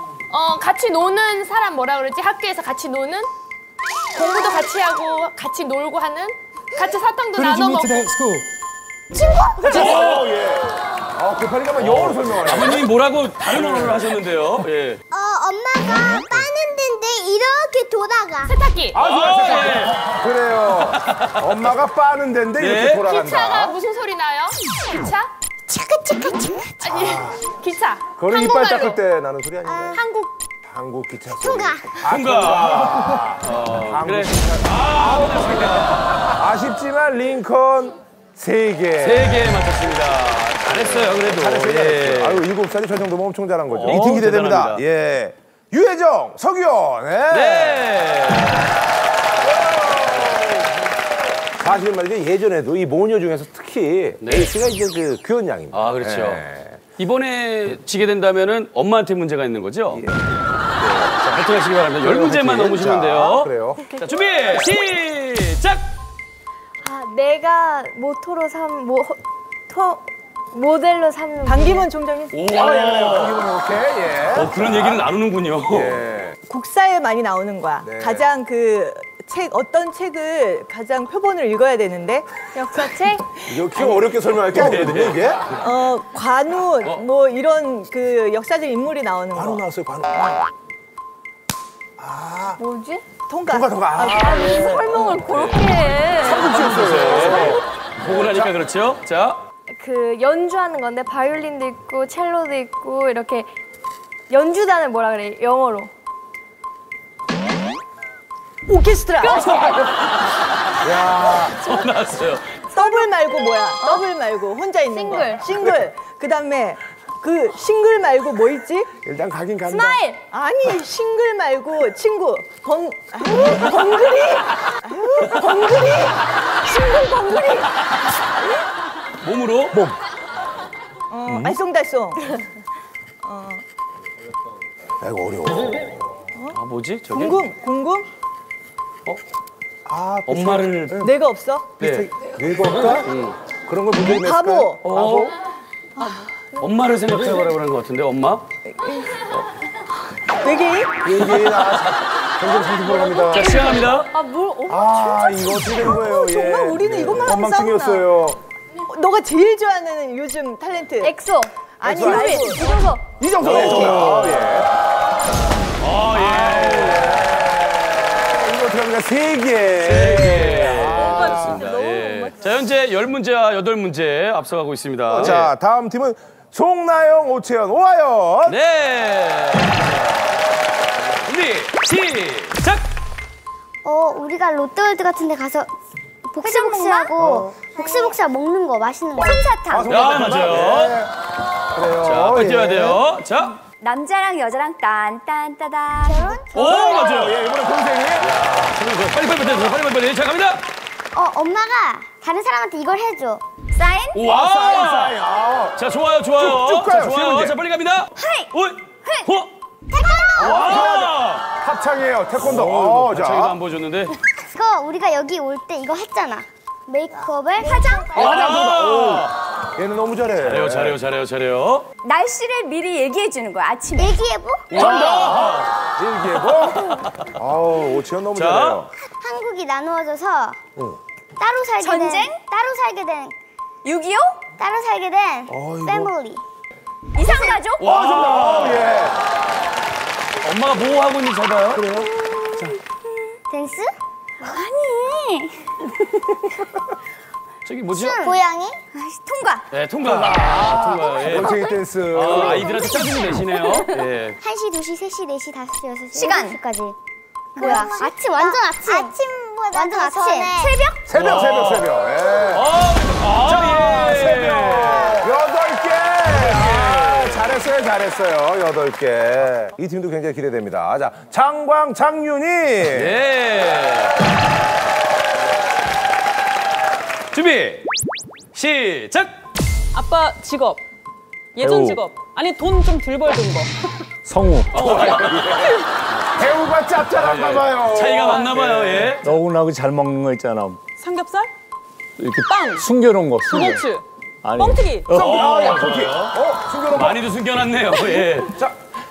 어, 같이 노는 사람 뭐라 그러지? 학교에서 같이 노는? 공부도 같이 하고, 같이 놀고 하는? 같이 사탕도 나눠 먹고. 어, 예. 아, 급하니까만 영어로 설명하네. 아버님이 뭐라고 다른 언어를 하셨는데요. 예. 어, 엄마가 빠는 데인데 이렇게 돌아가. 세탁기. 아, 좋아, 아, 세탁기. 그래요. 엄마가 빠는 데인데 예. 이렇게 돌아간다. 기차가 무슨 소리 나요? 기차? 차카. 아니, 기차. 그거는 이빨. 닦을 때 나는 소리 아닌가요? 한국. 한국 기차 소리. 통과. 통과. 한국 그래. 아쉽지만 링컨 세 개. 세개 맞췄습니다. 잘했어요, 그래도. 잘했어요. 예. 아유, 일곱 살이 저 정도면 엄청 잘한 거죠. 어, 이팀 기대됩니다. 대단합니다. 예. 유혜정, 서규현. 네. 네. 사실 말이죠. 예전에도 이 모녀 중에서 특히 네. 에이스가 이제 그 규현 양입니다. 아, 그렇죠. 예. 이번에 지게 된다면은 엄마한테 문제가 있는 거죠? 네. 자, 파이팅 하시기 바랍니다. 열 문제만 자, 넘으시면 돼요. 그래요. 자, 준비, 시작! 아, 내가 모토로 삼, 모, 토, 모델로 삼는 반기문 총장님 오, 아, 예, 그래요. 이렇게, 예. 어, 그런 얘기를 나누는군요. 예. 국사에 많이 나오는 거야. 네. 가장 그 책 어떤 책을 가장 표본을 읽어야 되는데 역사책? 이렇게 어렵게 설명할 게 없거든요, 이게. 어 관우 뭐 이런 그 역사적 인물이 나오는 관우 거. 나왔어요, 관우. 뭐지? 통과. 통과, 통과. 아, 예. 설명을 그렇게 해. 삼국지였어요. 보고 나니까 그렇죠? 자, 그 연주하는 건데 바이올린도 있고 첼로도 있고 이렇게 연주단을 뭐라 그래? 영어로. 오케스트라. 어, 나왔어요. 더블 말고 뭐야? 더블 말고 혼자 있는 싱글. 거. 싱글. 그다음에 그 싱글 말고 뭐 있지? 일단 가긴 간다. 스마일! 아니 싱글 말고 친구 번 아유, 번글이 아유, 번글이 싱글 번글이 몸으로. 몸. 어, 알쏭달쏭 야, 이거 어려워. 아, 뭐지? 저게? 궁금 궁금 아, 엄마를. 내가 없어 네. 늙었다? 그런 걸 문제를 냈을까요? 바보 어? 엄마를 생각해보라고 그러는 것 같은데, 엄마? 외계인 얘기 나 점점 상승으로 갑니다. 자, 시작합니다. 아, 뭘, 어? 아, 이거 어떻게 된 거예요? 예. 정말 우리는 이것만 하고 엉망증이었어요. 너가 제일 좋아하는 요즘 탤런트 엑소. 아니 엑소. 이정석. 이정석, 네, 정답. 아, 예. 아, 예. 이거 어떻게 합니까? 세 개. 예. 아, 알겠습니다. 예. 자, 현재 열문제와 여덟 문제 앞서가고 있습니다. 자, 다음 팀은 송나영, 오채연, 오하연. 네. 준비, 시작! 어, 우리가 롯데월드 같은 데 가서 복스복스하고 복스복스하고 먹는 거 맛있는 거. 솜사탕. 야, 맞아요. 네. 그래요. 자, 빨리 예. 뛰어야 돼요. 자, 남자랑 여자랑 딴딴따단 오, 맞아요. 예, 이번에 동생이. 빨리, 빨리, 빨리, 빨리, 빨리, 빨리. 자, 갑니다. 어, 엄마가 다른 사람한테 이걸 해줘. 사인 우와! 사인. 아, 자, 좋아요, 좋아요. 쭉, 쭉 자, 가요, 세 좋아요. 자, 빨리 갑니다. 하이 오, 호! 와! 합창이에요. 태권도. 어, 어, 자기도 자. 안 보여줬는데. 이거 우리가 여기 올 때 이거 했잖아. 메이크업을 화장? 아! 얘는 너무 잘해. 잘해요, 잘해요, 잘해요, 잘해요. 날씨를 미리 얘기해 주는 거야 아침에 일기예보? 정답! 일기예보. 아우, 오채연 너무 자. 잘해요. 한국이 나누어져서 따로 살게 전쟁? 된 따로 살게 된 6.25 따로 살게 된 패밀리. 이상가족 와! 예. 엄마가 뭐 하고 있는지 잘 봐요. 그래요? 댄스? 아니 저기 뭐죠? 고양이? 통과 네, 통과. 아, 통과. 예. 원숭이 댄스. 아, 아이들한테 짜증이 내시네요. 예. 1시, 2시, 3시, 4시, 5시, 6시, 시간. 7시까지. 뭐야? 아침, 완전 아침. 아침보다 완전 아침. 새벽 새벽, 새벽, 새벽. 예. 아, 아, 예. 새벽. 여덟 개. 아, 잘했어요, 잘했어요. 여덟 개. 이 팀도 굉장히 기대됩니다. 자, 장광, 장윤이. 예. 준비. 시작. 아빠 직업 예전 배우. 직업 아니 돈 좀 덜 벌던 거 성우 배우가 짭짤한가 봐요. 차이가 많나 봐요. 예. 너구나고 잘 먹는 거 있잖아 삼겹살 이렇게 빵 숨겨놓은 거 숨겨. 스포츠 뻥튀기. 아, 야, 좋기. 어, 숨겨놓은 거. 많이도 숨겨놨네요. 예. 자,